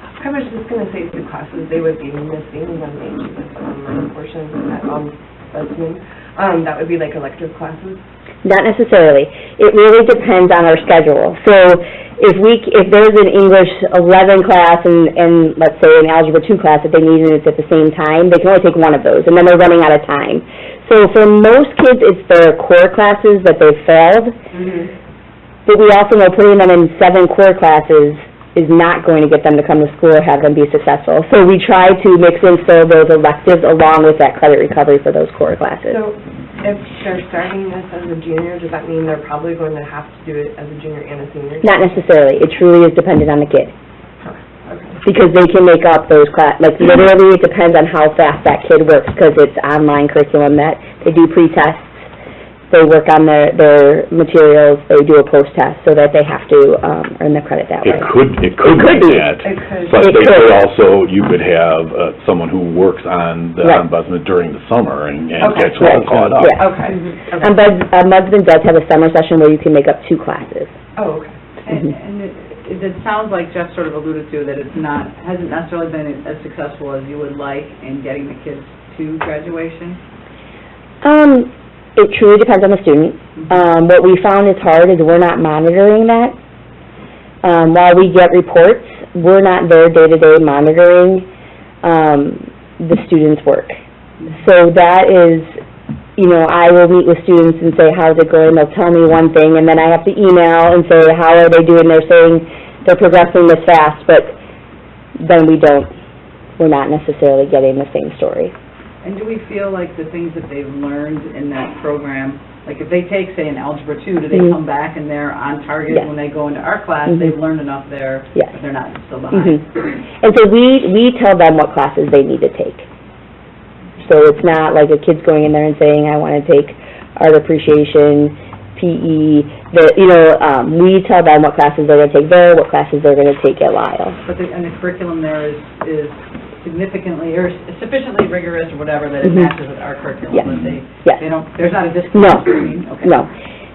I was just gonna say two classes they would be missing when they do this online portion at, um, that's Zoom. Um, that would be like elective classes. Not necessarily. It really depends on our schedule. So if we, c- if there's an English 11 class and, and let's say an Algebra 2 class that they need and it's at the same time, they can only take one of those, and then they're running out of time. So for most kids, it's their core classes that they failed, but we also know putting them in seven core classes is not going to get them to come to school or have them be successful. So we try to mix in so those electives along with that credit recovery for those core classes. So if they're starting this as a junior, does that mean they're probably going to have to do it as a junior and a senior? Not necessarily. It truly is dependent on the kid. Okay. because they can make up those class, like literally it depends on how fast that kid works, because it's online curriculum that they do pre-tests, they work on their, their materials, they do a post-test, so that they have to, um, earn the credit that way. It could, it could could be be. that, It could. but It they could. could also, you could have uh, someone who works on the Right. ombudsman during the summer and and Okay. gets all Right. caught up. Yeah. Okay. Okay. And Bud, Mudsman does have a summer session where you can make up two classes. Oh, okay. Mhm. And and it, it sounds like Jeff sort of alluded to, that it's not, hasn't necessarily been as successful as you would like in getting the kids to graduation. Um, it truly depends on the student. Um, what we found is hard is we're not monitoring that. Um, while we get reports, we're not there day-to-day monitoring, um, the students' work. So that is, you know, I will meet with students and say, how's it going? They'll tell me one thing, and then I have to email and say, how are they doing? They're saying they're progressing this fast, but then we don't, we're not necessarily getting the same story. And do we feel like the things that they've learned in that program, like if they take, say, an Algebra 2, do they Mhm. come back and they're on target Yes. when they go into our class? Mhm. They've learned enough there, Yes. but they're not still Mhm. behind? And so we, we tell them what classes they need to take. So it's not like a kid's going in there and saying, I want to take art appreciation, PE, the, you know, um, we tell them what classes they're going to take there, what classes they're going to take at Lyle. But the, and the curriculum there is, is significantly, or sufficiently rigorous or whatever, that it Mhm. matches with our curriculum, Yes. that they, Yes. they don't, there's not a No. disconnect between, okay. No,